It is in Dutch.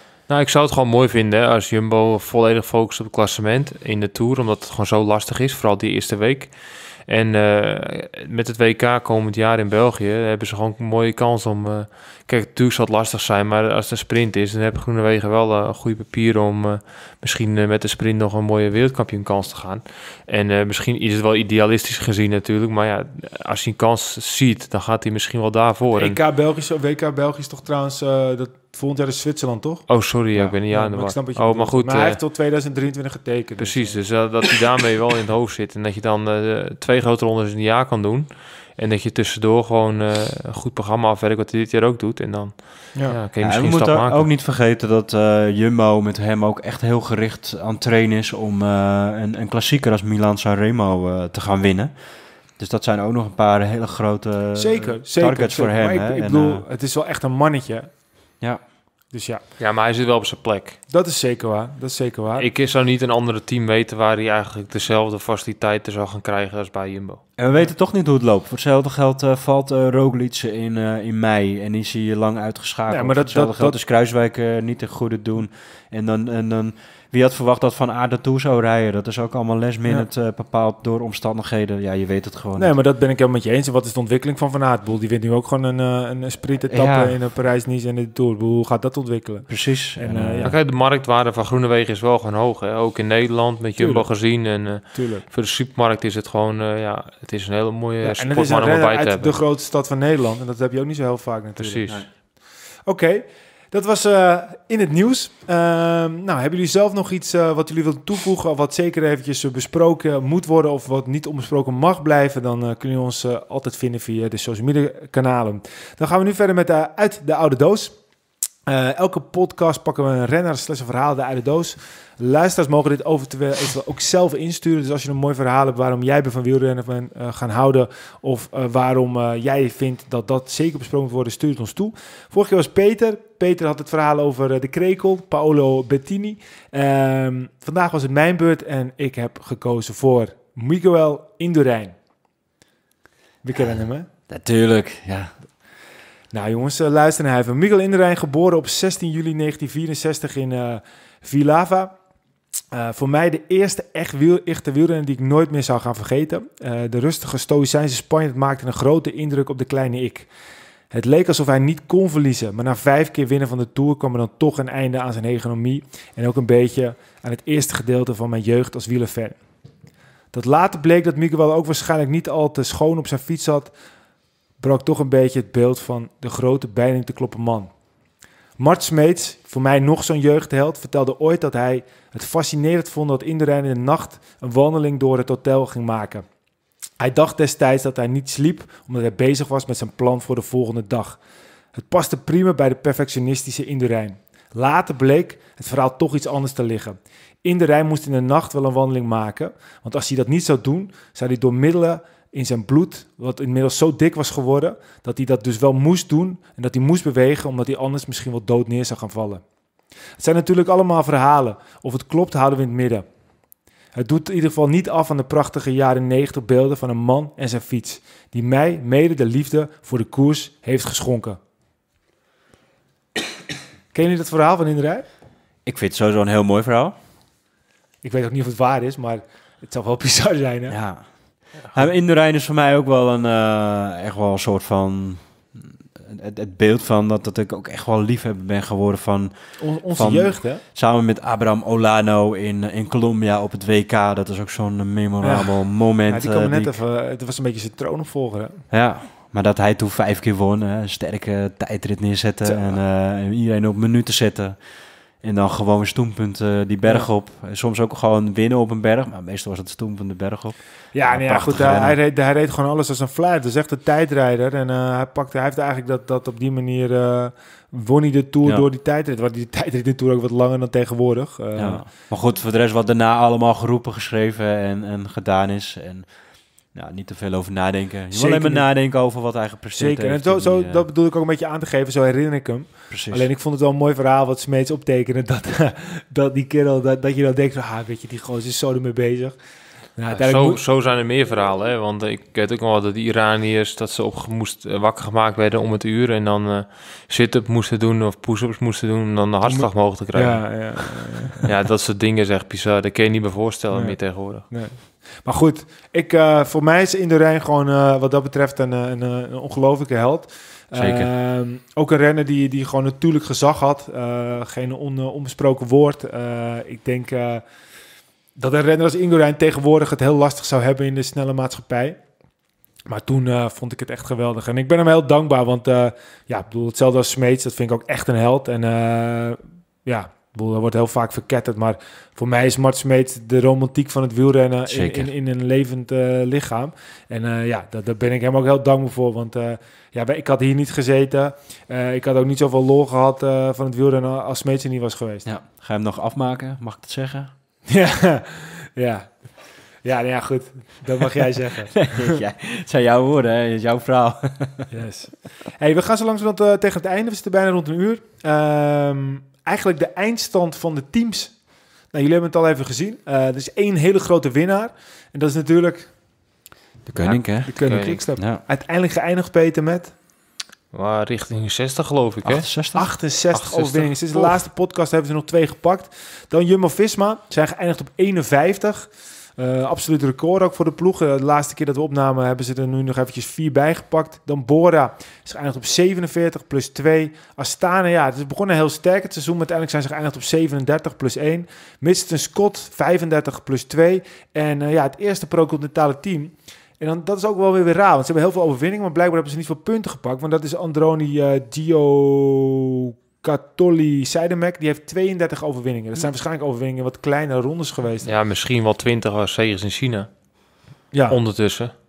Nou, ik zou het gewoon mooi vinden als Jumbo volledig focust op het klassement in de Tour. Omdat het gewoon zo lastig is, vooral die eerste week. En uh, met het WK komend jaar in België hebben ze gewoon een mooie kans om... Uh, kijk, natuurlijk zal het lastig zijn, maar als het een sprint is... dan hebben Groenewegen wel uh, een goede papier om misschien met de sprint nog een mooie wereldkampioenkans te gaan. En misschien is het wel idealistisch gezien natuurlijk, maar ja, als hij een kans ziet, dan gaat hij misschien wel daarvoor. WK Belgisch, WK Belgisch toch trouwens, dat volgend jaar is Zwitserland, toch? Oh, sorry, ja, ik ben niet aan de war. Oh, maar goed. Maar hij heeft tot 2023 getekend. Precies, dus, dus dat hij daarmee wel in het hoofd zit. En dat je dan twee grote rondes in een jaar kan doen. En dat je tussendoor gewoon uh, een goed programma afwerkt, wat hij dit jaar ook doet. En dan ja. Ja, kan je misschien we moeten ook niet vergeten dat uh, Jumbo met hem ook echt heel gericht aan trainen is om uh, een, een klassieker als Milan Sanremo te gaan winnen. Dus dat zijn ook nog een paar hele grote zeker, targets zeker. voor hem. Ik, ik bedoel, het is wel echt een mannetje. Ja. Dus ja. Ja, maar hij zit wel op zijn plek. Dat is zeker waar. Dat is zeker waar. Ik zou niet een andere team weten waar hij eigenlijk dezelfde faciliteiten zou gaan krijgen als bij Jumbo. En we weten toch niet hoe het loopt. Voor hetzelfde geld uh, valt uh, Roglic in, uh, in mei en is hij lang uitgeschakeld. Ja, maar dat, hetzelfde dat, geld dat, is Kruiswijk niet te goede doen. En dan, en dan wie had verwacht dat Van Aert toe zou rijden? Dat is ook allemaal last minute ja. bepaald door omstandigheden. Ja, je weet het gewoon Nee, niet. maar dat ben ik helemaal met je eens. En wat is de ontwikkeling van Van Aert? Boel, die wint nu ook gewoon een, uh, een sprintetappe ja. in een Parijs-Nice en de Tour. Boel, hoe gaat dat ontwikkelen? Precies. En, uh, ja. Kijk, de marktwaarde van Groenewegen is wel gewoon hoog. Hè? Ook in Nederland met Jumbo gezien. En uh, voor de supermarkt is het gewoon, ja, het is een hele mooie ja, sportman om erbij te hebben. de grootste stad van Nederland. En dat heb je ook niet zo heel vaak natuurlijk. Precies. Oké. Okay. Dat was eh, in het nieuws. Ehm, nou, hebben jullie zelf nog iets eh, wat jullie willen toevoegen... of wat zeker eventjes eh, besproken moet worden... of wat niet onbesproken mag blijven... dan kunnen jullie ons altijd vinden via de social media kanalen. Dan gaan we nu verder met Uit de Oude Doos. Elke podcast pakken we een renner slash verhaal de oude doos. Luisteraars mogen dit eventueel ook zelf insturen. Dus als je een mooi verhaal hebt waarom jij van wielrennen van, uh, gaan houden... of waarom jij vindt dat dat zeker besproken moet worden, stuur het ons toe. Vorige keer was Peter. Peter had het verhaal over eh, de krekel, Paolo Bettini. Um, vandaag was het mijn beurt en ik heb gekozen voor Miguel Indurain. We kennen hem, hè? Natuurlijk, ja. Nou jongens, uh, luister naar even. Miguel Indurain, geboren op 16 juli 1964 in uh, Vilava. Uh, voor mij de eerste echt echte wielrenner die ik nooit meer zou gaan vergeten. De rustige stoïcijnse Spanjaard maakte een grote indruk op de kleine ik. Het leek alsof hij niet kon verliezen, maar na vijf keer winnen van de Tour kwam er dan toch een einde aan zijn hegemonie en ook een beetje aan het eerste gedeelte van mijn jeugd als wielerfan. Dat later bleek dat Miguel ook waarschijnlijk niet al te schoon op zijn fiets zat, brak toch een beetje het beeld van de grote bijning te kloppen man. Mart Smeets, voor mij nog zo'n jeugdheld, vertelde ooit dat hij het fascinerend vond dat Inderijn in de nacht een wandeling door het hotel ging maken. Hij dacht destijds dat hij niet sliep omdat hij bezig was met zijn plan voor de volgende dag. Het paste prima bij de perfectionistische Indurijn. Later bleek het verhaal toch iets anders te liggen. Indurijn moest in de nacht wel een wandeling maken, want als hij dat niet zou doen, zou hij door middelen in zijn bloed, wat inmiddels zo dik was geworden, dat hij dat dus wel moest doen en dat hij moest bewegen, omdat hij anders misschien wel dood neer zou gaan vallen. Het zijn natuurlijk allemaal verhalen. Of het klopt, houden we in het midden. Het doet in ieder geval niet af van de prachtige jaren 90 beelden van een man en zijn fiets, die mij mede de liefde voor de koers heeft geschonken. Ken jullie dat verhaal van Inderij? Ik vind het sowieso een heel mooi verhaal. Ik weet ook niet of het waar is, maar het zou wel bizar zijn. Hè? Ja. Ja Inderij is voor mij ook wel een, uh, echt wel een soort van het, het, beeld van dat, dat ik ook echt wel liefhebber ben geworden van... onze jeugd, hè? Samen met Abraham Olano in, in Colombia op het WK. Dat is ook zo'n memorabel moment. Ja, die kwam uh, net even... Het was een beetje zijn troonopvolger, hè? Ja, maar dat hij toen vijf keer won, hè, een sterke tijdrit neerzetten en, uh, en iedereen op minuten zetten. En dan gewoon stoempunt uh, die berg op. Soms ook gewoon winnen op een berg, maar meestal was het stoempunt de berg op. Ja, nee, ja goed, hij, hij, reed, hij reed gewoon alles als een fluit. Dat is echt een tijdrijder. En uh, hij, pakte, hij heeft eigenlijk dat, dat op die manier... Uh, won hij de Tour door die tijdrit. Waar die tijdrit de Tour ook wat langer dan tegenwoordig. ja. Maar goed, voor de rest wat daarna allemaal geroepen, geschreven en, en gedaan is. En ja, niet te veel over nadenken. Je moet alleen maar nadenken over wat hij gepresteerd Zeker. En zo, zo, dat bedoel ik ook een beetje aan te geven. Zo herinner ik hem. Precies. Alleen ik vond het wel een mooi verhaal wat Smeets optekenen. Dat, dat die kerel, dat, dat je dan denkt van... Ah, weet je, die gozer is zo ermee bezig. Nou, zo, zo zijn er meer verhalen, hè? want ik weet ook nog wel dat de Iraniërs dat ze op moest, uh, wakker gemaakt werden om het uur en dan uh, sit-up moesten doen of push-ups moesten doen om dan de hartslag mogen te krijgen. Ja, ja, ja, ja. dat soort dingen zeg bizar. Dat kun je niet meer voorstellen meer tegenwoordig. Nee. Maar goed, ik, uh, voor mij is Indurain gewoon wat dat betreft een, een, een ongelofelijke held. Zeker. Uh, ook een renner die, die gewoon natuurlijk gezag had. geen on, onbesproken woord. ik denk dat een renner als Indurain tegenwoordig het heel lastig zou hebben in de snelle maatschappij. Maar toen uh, vond ik het echt geweldig. En ik ben hem heel dankbaar, want uh, ja, ik bedoel, hetzelfde als Smeets, dat vind ik ook echt een held. En uh, ja, dat wordt heel vaak verketterd. Maar voor mij is Mart Smeets de romantiek van het wielrennen in, in, in, een levend lichaam. En ja, daar, daar, ben ik hem ook heel dankbaar voor. Want ja, ik had hier niet gezeten. ik had ook niet zoveel lol gehad van het wielrennen als Smeets er niet was geweest. Ja, ga je hem nog afmaken? Mag ik het zeggen? ja, ja. Ja, nou ja, goed. Dat mag jij zeggen. ja, het zijn jouw woorden, hè? Het is jouw vrouw. yes. Hey, we gaan zo langzamerhand uh, tegen het einde. We zitten bijna rond een uur. Um, eigenlijk de eindstand van de teams. Nou, jullie hebben het al even gezien. Uh, er is één hele grote winnaar. En dat is natuurlijk... De koning, ja, hè? De koning. Ja. Uiteindelijk geëindigd, Peter, met... Maar richting 60 geloof ik, hè? 68, 68 overwinningen. Sinds de laatste podcast hebben ze nog twee gepakt. Dan Jumbo-Visma, zijn geëindigd op 51. Uh, absoluut record ook voor de ploeg. Uh, de laatste keer dat we opnamen hebben ze er nu nog eventjes vier bijgepakt. Dan Bora is geëindigd op 47 plus 2. Astana, ja, het is begonnen heel sterk het seizoen. Uiteindelijk zijn ze geëindigd op 37 plus 1. Miston Scott 35 plus 2. En uh, ja, het eerste pro-continentale team en dan, dat is ook wel weer, weer raar, want ze hebben heel veel overwinningen, maar blijkbaar hebben ze niet veel punten gepakt. Want dat is Androni uh, Gio Katoli Seidemek, die heeft 32 overwinningen. Dat zijn waarschijnlijk overwinningen in wat kleinere rondes geweest. Ja, misschien wel 20 zegens in China. Ja, Ondertussen.